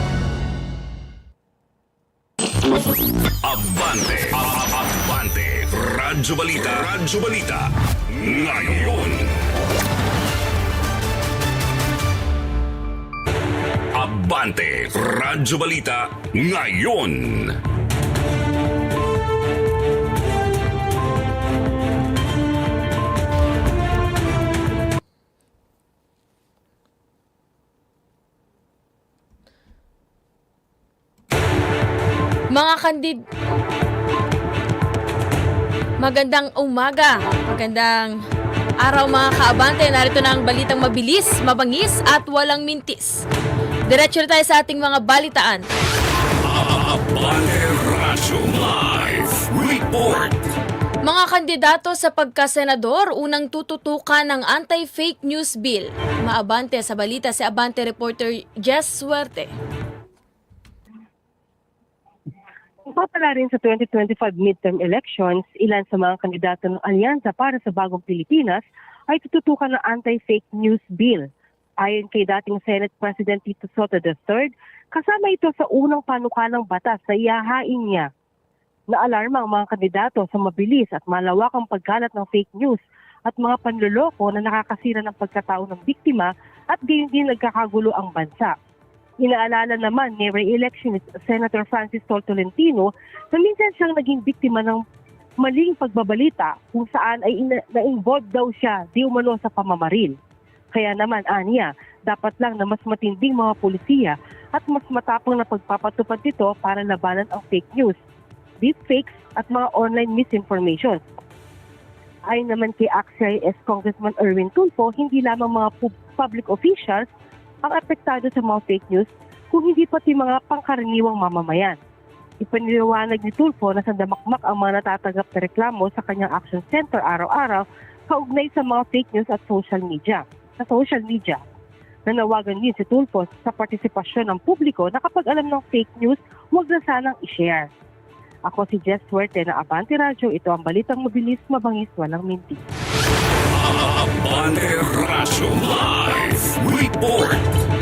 Abante. Abante. Radyo Balita. Radyo Balita. Ngayon. Abante. Radyo Balita. Ngayon. Mga kandid... Magandang umaga, magandang araw mga kaabante. Narito na ang balitang mabilis, mabangis at walang mintis. Diretso na tayo sa ating mga balitaan. Mga kandidato sa pagkasenador, unang tututukan ng anti-fake news bill. Maabante sa balita si Abante reporter Jess Suerte. Papala rin sa 2025 midterm elections, ilan sa mga kandidato ng Alyansa para sa Bagong Pilipinas ay tututukan ng anti-fake news bill. Ayon kay dating Senate President Tito Soto III, kasama ito sa unang panukalang batas na ihahain niya. Naalarma ang mga kandidato sa mabilis at malawakang pagkalat ng fake news at mga panloloko na nakakasira ng pagkatao ng biktima at gayon din nagkakagulo ang bansa. Inaalala naman ni re-electionist Senator Francis Tol Tolentino na minsan siyang naging biktima ng maling pagbabalita kung saan ay na-involve daw siya di umano sa pamamaril. Kaya naman, aniya, dapat lang na mas matinding mga polisiya at mas matapang na pagpapatupad nito para labanan ang fake news, deepfakes at mga online misinformation. Ayon naman kay AXIS Congressman Erwin Tulfo, hindi lamang mga pu- public officials ang apektado sa mga fake news kung hindi pati mga pangkaraniwang mamamayan. Ipiniliwanag ni Tulfo na sandamakmak ang mga natatanggap na reklamo sa kanyang action center araw-araw kaugnay sa mga fake news at social media. Sa social media, nanawagan din si Tulfo sa partisipasyon ng publiko na kapag alam ng fake news, huwag na sanang i-share. Ako si Jess Suerte na Abante Radio. Ito ang balitang mabilis, mabangis, walang minti. Abante Radyo Live Report.